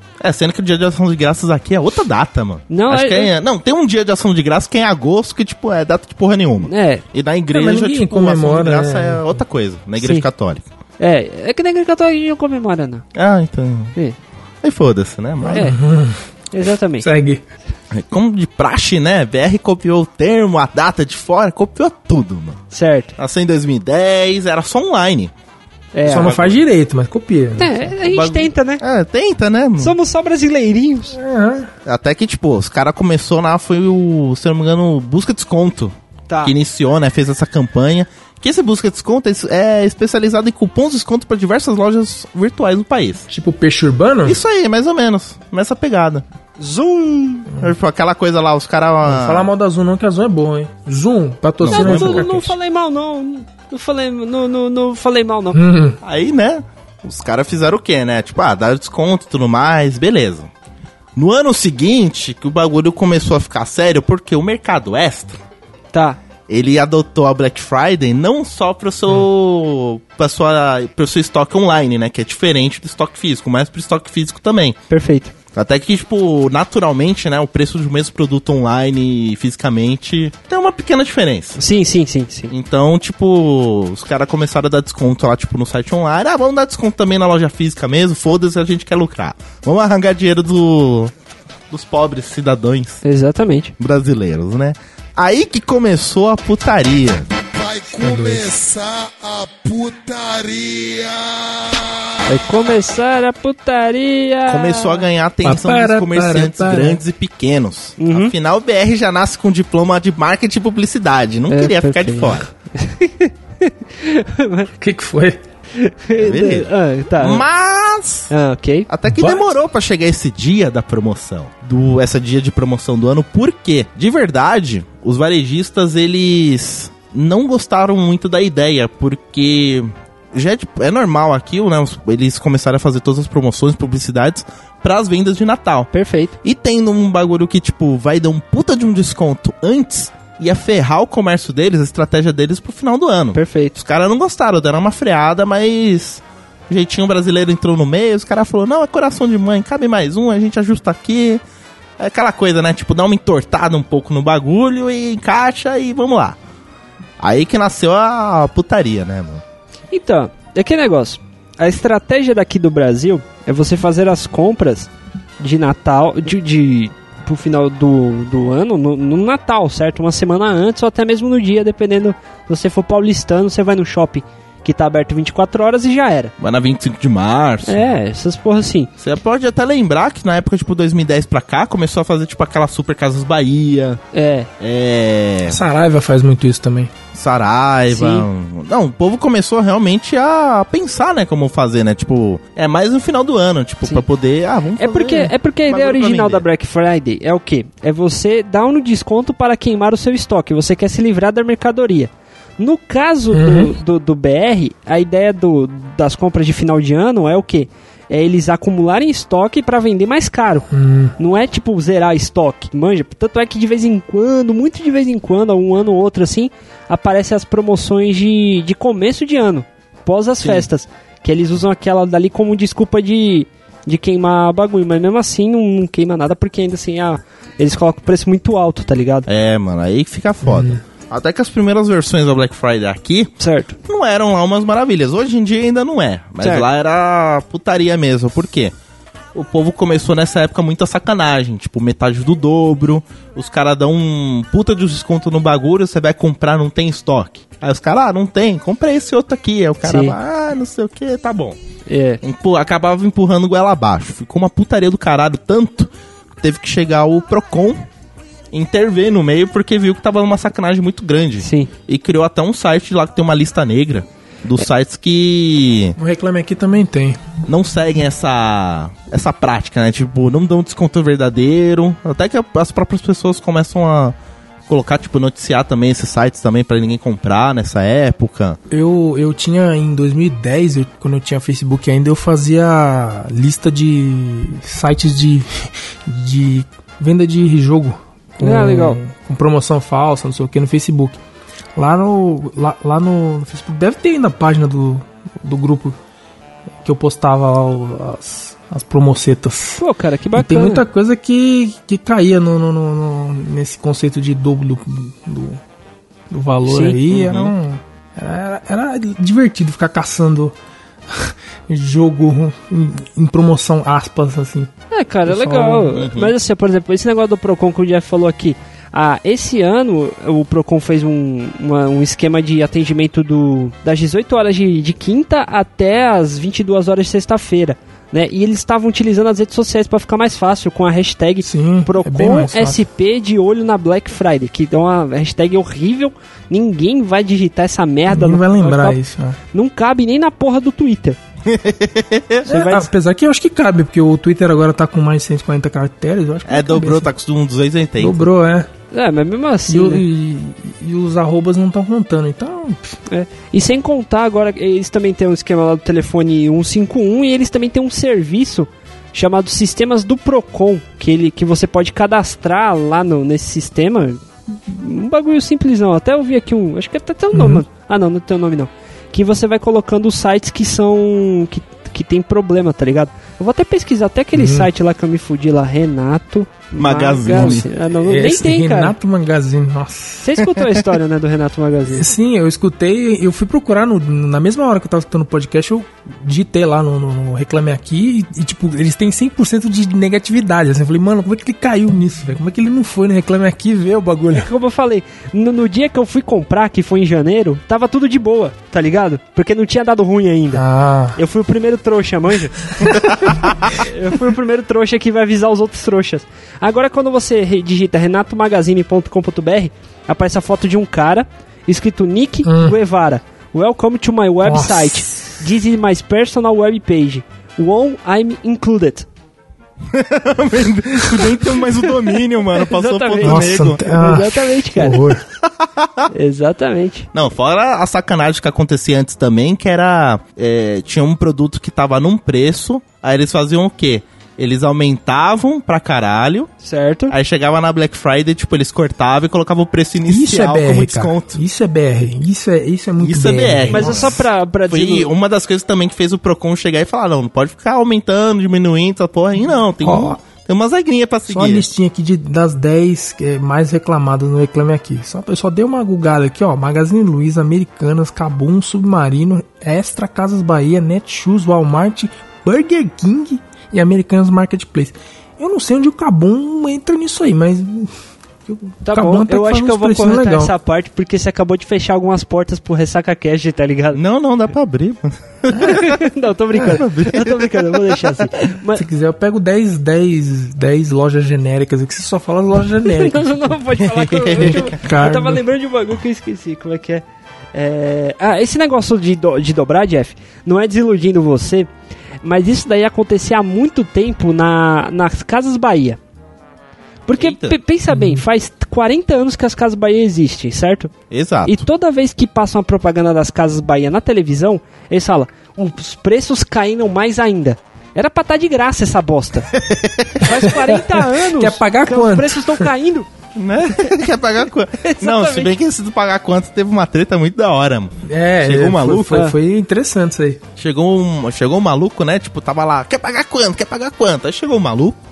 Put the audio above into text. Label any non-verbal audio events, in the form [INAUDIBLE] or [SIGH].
É, sendo que o dia de ação de graças aqui é outra data, mano. Não, Acho é- que é, Não, tem um dia de ação de graça que é em agosto, que, tipo, é data de porra nenhuma. É, E na igreja, É, mas ninguém tipo, ação comemora, de graça é né? outra coisa. Na igreja Sim. católica. É, é que na igreja católica a gente não comemora, não. Ah, então... É, Aí foda-se, né? Mas... é. [LAUGHS] exatamente. Segue. Como de praxe, né? BR copiou o termo, a data de fora, copiou tudo, mano. Certo. Nasceu em 2010, era só online. É, Só não faz direito, mas copia. É, a gente Bagulho. tenta, né? É, tenta, né? mano? Somos só brasileirinhos. Aham. Até que, tipo, os caras começou lá, foi o, se eu não me engano, Busca Desconto. Tá. Que iniciou, né? Fez essa campanha. Que esse Busca Desconto é, é especializado em cupons de desconto para diversas lojas virtuais do país. Tipo peixe urbano? Isso aí, mais ou menos. Nessa pegada. Zoom! Tipo, Aquela coisa lá, os ah, caras. Não Falar mal da Zoom não, que a Zoom é boa, hein? Zoom, Não, patrocina não, aí não, pra não cacete. falei mal, não. Não falei, não, não, não falei mal, não. Hum, Aí, né? Os caras fizeram o quê, né? Tipo, ah, dá desconto e tudo mais, beleza. No ano seguinte, que o bagulho começou a ficar sério, porque o mercado extra, Tá. ele adotou a Black Friday não só pro seu, pra sua, pro seu estoque online, né? Que é diferente do estoque físico, mas pro estoque físico também. Perfeito. Até que, tipo, naturalmente, né? O preço do mesmo produto online e fisicamente tem uma pequena diferença. Sim, sim, sim, sim. Então, tipo, os caras começaram a dar desconto lá, tipo, no site online. Ah, vamos dar desconto também na loja física mesmo. Foda-se, a gente quer lucrar. Vamos arrancar dinheiro do, dos pobres cidadãos Exatamente. brasileiros, né? Aí que começou a putaria. Vai começar a putaria. Vai começar a putaria. [LAUGHS] Começou a ganhar a atenção dos Papara, comerciantes para, para. grandes e pequenos. Afinal, o BR já nasce com diploma de marketing e publicidade. Não É, queria ficar de perfeito. fora. o que que foi? Beleza. ah, tá. Mas... Ah, ok. Até que What? demorou pra chegar esse dia da promoção, do essa dia de promoção do ano, porque de verdade, os varejistas eles não gostaram muito da ideia, porque já é, de- é normal aquilo, né? os- Eles começaram a fazer todas as promoções, publicidades pras vendas de Natal. Perfeito. E tendo um bagulho que tipo vai dar um puta de um desconto antes ia ferrar o comércio deles, a estratégia deles pro final do ano. Perfeito. Os caras não gostaram, deram uma freada, mas o jeitinho brasileiro entrou no meio, os caras falaram, não, é coração de mãe, cabe mais um, a gente ajusta aqui. É aquela coisa, né? Tipo, dá uma entortada um pouco no bagulho e encaixa e vamos lá. Aí que nasceu a putaria, né, mano? Então, é que negócio. A estratégia daqui do Brasil é você fazer as compras de Natal, de, de pro final do, do ano, no, no Natal, certo? Uma semana antes ou até mesmo no dia, dependendo. Se você for paulistano, você vai no shopping que tá aberto 24 horas e já era. Mas na 25 de março. É, essas porra assim. Você pode até lembrar que na época, tipo, 2010 pra cá, começou a fazer, tipo, aquela Super Casas Bahia, É, é... Saraiva faz muito isso também. Saraiva. Não, o povo começou realmente a pensar, né, como fazer, né? Tipo, é mais no final do ano, tipo, Sim. pra poder. Ah, vamos É fazer porque, é porque a ideia bagulho pra original da vender. Black Friday é o quê? É você dar um desconto para queimar o seu estoque. Você quer se livrar da mercadoria. No caso do- Uhum. do, do, BR, a ideia do, das compras de final de ano é o quê? É eles acumularem estoque para vender mais caro. Hum. Não é tipo zerar estoque, manja. Tanto é que de vez em quando, muito de vez em quando, um ano ou outro assim, aparecem as promoções de, de começo de ano, pós as festas. Que eles usam aquela dali como desculpa de, de queimar bagulho, mas mesmo assim não, não queima nada porque ainda assim ah, eles colocam o preço muito alto, tá ligado? É, mano, aí que fica foda. Hum. Até que as primeiras versões da Black Friday aqui Certo. não eram lá umas maravilhas. Hoje em dia ainda não é. Mas Certo. lá era putaria mesmo. Por quê? O povo começou nessa época muita sacanagem. Tipo, metade do dobro. Os caras dão um puta de desconto no bagulho. Você vai comprar, não tem estoque. Aí os caras, ah, não tem. Comprei esse outro aqui. Aí o cara, Sim. vai, ah, não sei o que, tá bom. É. Empu- acabava empurrando goela abaixo. Ficou uma putaria do caralho tanto que teve que chegar o Procon intervir no meio porque viu que tava uma sacanagem muito grande. Sim. E criou até um site lá que tem uma lista negra dos sites que O Reclame Aqui também tem. não seguem essa essa prática, né? Tipo, não dão desconto verdadeiro. Até que as próprias pessoas começam a colocar, tipo, noticiar também esses sites também para ninguém comprar nessa época. Eu, eu tinha em 2010, eu- quando eu tinha Facebook ainda, eu fazia lista de sites de, [LAUGHS] de venda de jogo. Ah, legal. Com promoção falsa, não sei o que, no Facebook. Lá no, lá, lá no Facebook, deve ter ainda a página do, do grupo que eu postava lá o- as, as promocetas. Pô, cara, que E tem bacana. muita coisa que, que caía no, no- no- no- nesse conceito de dobro do, do, do valor Sim. Uhum. aí. Era, um- era- era- era divertido ficar caçando [LAUGHS] jogo em, em promoção, aspas, assim. É, cara, é Pessoal, legal. Mas assim, por exemplo, esse negócio do Procon que o Jeff falou aqui. Ah, esse ano o Procon fez um, uma- um esquema de atendimento do, das 18 horas de, de quinta até as 22 horas de sexta-feira. Né? E eles estavam utilizando as redes sociais para ficar mais fácil com a hashtag Sim, é bem Procon mais fácil. SP de olho na Black Friday, que é uma hashtag horrível. Ninguém vai digitar essa merda. Não vai lembrar não, isso. né? não cabe nem na porra do Twitter. [LAUGHS] Você É, vai Apesar que eu acho que cabe, porque o Twitter agora tá com mais de 140 caracteres. Eu acho que É, vai caber, dobrou, assim. tá com um 280. Dobrou, é. É, mas mesmo assim. e, o- né? e- e os arrobas não estão contando, então. pff, É. E sem contar agora, eles também têm um esquema lá do telefone 151 e eles também têm um serviço chamado Sistemas do Procon, que ele que você pode cadastrar lá no, nesse sistema. Um bagulho simplesão. Até eu vi aqui um. Acho que até tem um Uhum. nome. Ah não, não tem o nome não. Que você vai colocando os sites que são. que, que tem problema, tá ligado? Eu vou até pesquisar até aquele Uhum. site lá que eu me fudi lá, Renato. Magazine. Ah, não, não- nem esse tem, cara. Renato Magazine, nossa. Você escutou a história, né, do Renato [LAUGHS] Magazine? Sim, eu escutei, eu fui procurar no- na mesma hora que eu tava escutando o podcast, eu digitei lá no, no- no Reclame Aqui e, e, tipo, eles têm 100% de negatividade. Assim, eu falei, mano, como é que ele caiu nisso, velho? Como é que ele não foi no Reclame Aqui ver o bagulho? Como eu falei, no, no dia que eu fui comprar, que foi em janeiro, tava tudo de boa, tá ligado? Porque não tinha dado ruim ainda. Ah, Eu fui o primeiro trouxa, [LAUGHS] manja. eu fui o primeiro trouxa que vai avisar os outros trouxas. Agora, quando você re- digita renatomagazine.com.br, aparece a foto de um cara escrito Nick Hum. Guevara. Welcome to my website. This is my personal web page. One I'm included. Nem tem mais o domínio, mano. Passou pro outro Exatamente. nossa, nego. é não tem- ah, Exatamente, cara. [LAUGHS] horror. Exatamente. Não, fora a sacanagem que acontecia antes também, que era. é, tinha um produto que tava num preço, aí eles faziam o quê? Eles aumentavam pra caralho, Certo? aí chegava na Black Friday, tipo, eles cortavam e colocavam o preço Isso é inicial como BR, cara. desconto. Isso é BR. Isso é, isso é muito Isso é BR. Mas é só nossa. pra, pra dizer. Foi no- uma das coisas também que fez o Procon chegar e falar: não, não pode ficar aumentando, diminuindo essa porra aí, não. Tem, Ó, um- Tem umas regrinhas pra Só a seguir. listinha aqui de, das 10 que é mais reclamadas no Reclame Aqui. Só, eu só dei uma gugada aqui, ó. Magazine Luiza, Americanas, Cabum, Submarino, Extra, Casas Bahia, Netshoes, Walmart, Burger King e Americanas Marketplace. Eu não sei onde o Cabum entra nisso aí, mas... [LAUGHS] Tá Cabum bom, até eu faz acho que uns eu vou precinhos cortar legal. essa parte porque você acabou de fechar algumas portas pro Ressaca Cash, tá ligado? [LAUGHS] Não, não, dá pra abrir, mano. Não, tô brincando. Eu tô brincando, eu vou deixar assim. Mas [LAUGHS] Se quiser, eu pego 10, 10, 10 lojas genéricas aqui. Você só fala as lojas [LAUGHS] genéricas. não, não pode falar que eu, eu, eu tava Ricardo. lembrando de um bagulho que eu esqueci, como é que é? É, Ah, esse negócio de, do- de dobrar, Jeff, não é desiludindo você, mas isso daí acontecia há muito tempo na, nas Casas Bahia. Porque, Eita. pe- pensa bem, faz 40 anos que as Casas Bahia existem, certo? Exato. E toda vez que passa uma propaganda das Casas Bahia na televisão, eles falam, os preços caíram mais ainda. Era pra estar de graça essa [LAUGHS] bosta. Faz 40 anos Quer pagar que os quanto? preços estão [LAUGHS] caindo. [LAUGHS] Né? Quer pagar quanto? não, se bem que esse do pagar quanto teve uma treta muito da hora, mano. É, Chegou é, um maluco, Foi, foi, é? foi interessante isso aí. Chegou um, chegou um maluco, né? Tipo, tava lá, quer pagar quanto? Quer pagar quanto? Aí chegou um maluco,